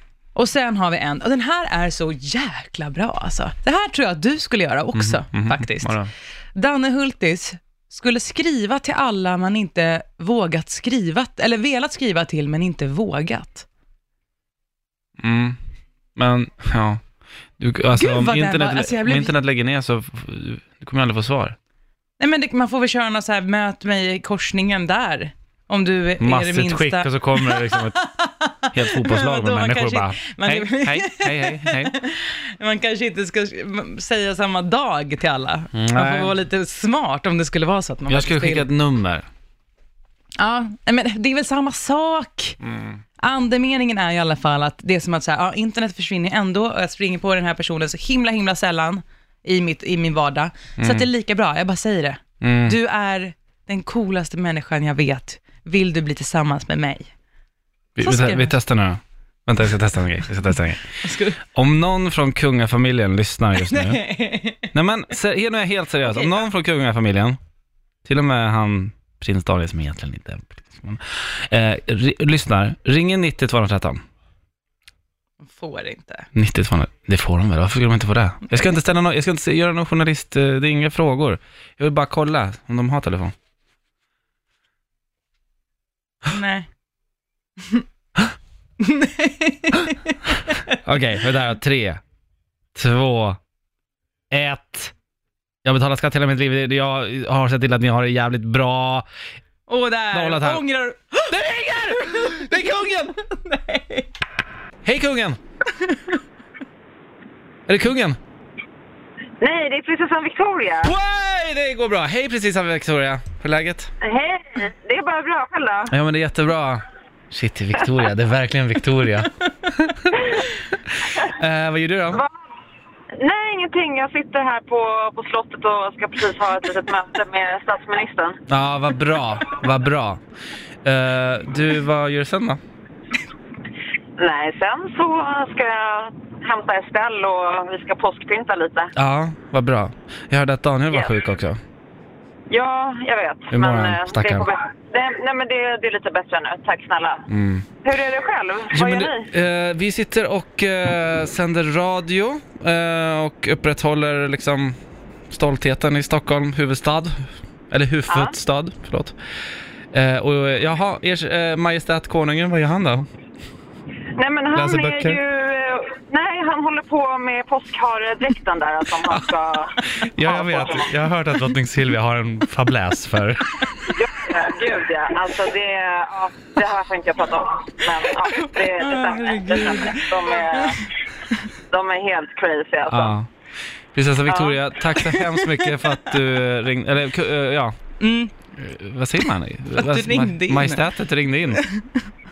Och sen har vi en, och den här är så jäkla bra alltså. Det här tror jag att du skulle göra också faktiskt. Vadå? Danne Hultis skulle skriva till alla man inte vågat skriva, eller velat skriva till men inte vågat. Mm. Men, ja. Du, alltså, Gud, om, vad den internet, var- alltså, jag blev- om internet lägger ner så f- du kommer jag aldrig få svar. Nej men det, man får väl köra något så här, möt mig i korsningen där. Om du är det Massigt minsta... skick och så kommer det liksom ett helt fotbollslag med Vadå, man människor och bara, kanske- man- hej, hej, hej, hej, hej. Man kanske inte ska mm, säga samma dag till alla. Man Nej. får vara lite smart om det skulle vara så att man Jag skulle faktiskt skicka vill. ett nummer. Ja, nej, men det är väl samma sak. Mm. Andemeningen är i alla fall att det är som att så här, ja, internet försvinner ändå och jag springer på den här personen så himla, himla sällan i, mitt, i min vardag. Så att det är lika bra, jag bara säger det. Mm. Du är den coolaste människan jag vet. Vill du bli tillsammans med mig? Vi, Så vi, te- skriver vi jag. testar nu. Vänta, jag ska testa en grej. Jag ska testa en grej. Ska du- Om någon från kungafamiljen lyssnar just nu. Nej men, ser, nu är jag helt seriös. Om någon från kungafamiljen, till och med han prins Daniel som egentligen inte är en prins, men, eh, ri, lyssnar, ringer 90 213. Får inte. 90 200. Det får de väl? Varför skulle de inte få det? Jag ska inte ställa någon, jag ska inte se- göra någon journalist, eh, det är inga frågor. Jag vill bara kolla om de har telefon. Nej. Okej, okay, där Tre, två, ett. Jag betalar skatt hela mitt liv. Jag har sett till att ni har det jävligt bra. Och Behålla där tand. ångrar Det ringer! Det är kungen! Nej. Hej kungen! Är det kungen? Nej, det är prinsessan Victoria. Way! Det går bra. Hej precis Victoria. Hur är läget? Hej, det är bara bra. Själv då? Ja men det är jättebra. Shit, Victoria. Det är verkligen Victoria. eh, vad gör du då? Va? Nej, ingenting. Jag sitter här på, på slottet och ska precis ha ett litet möte med statsministern. Ja, vad bra. Vad bra. Eh, du, vad gör du sen då? Nej, sen så ska jag hämta Estelle och vi ska påskpynta lite. Ja, vad bra. Jag hörde att Daniel var Ja. sjuk också. Ja, jag vet. Hur mår han, eh, det, stackarn? går bättre. det, nej, men det, det är lite bättre nu. Tack snälla. Mm. Hur är det själv? Ja, Vad gör men ni? det- eh, vi sitter och eh, sänder radio eh, och upprätthåller liksom stoltheten i Stockholm huvudstad. Eller huvudstad, förlåt. Eh, och eh, jaha, er eh, majestät konungen, vad gör han då? Nej, men han läser är böcker? ju... eh, Nej, han håller på med påskharedräkten där som han ska... Ja, ha jag på vet. sig. Jag har hört att drottning Silvia har en fabläs för... Ja, gud ja. Alltså det, ja, det här får inte jag prata om. Men ja, det, det stämmer. Det stämmer. De, är, de är helt crazy alltså. Ja. Prinsessa Victoria, tack så hemskt mycket för att du ringde, eller ku- eh, ja, Mm. Eh, vad säger man? att du ringde in. Majestätet ringde in.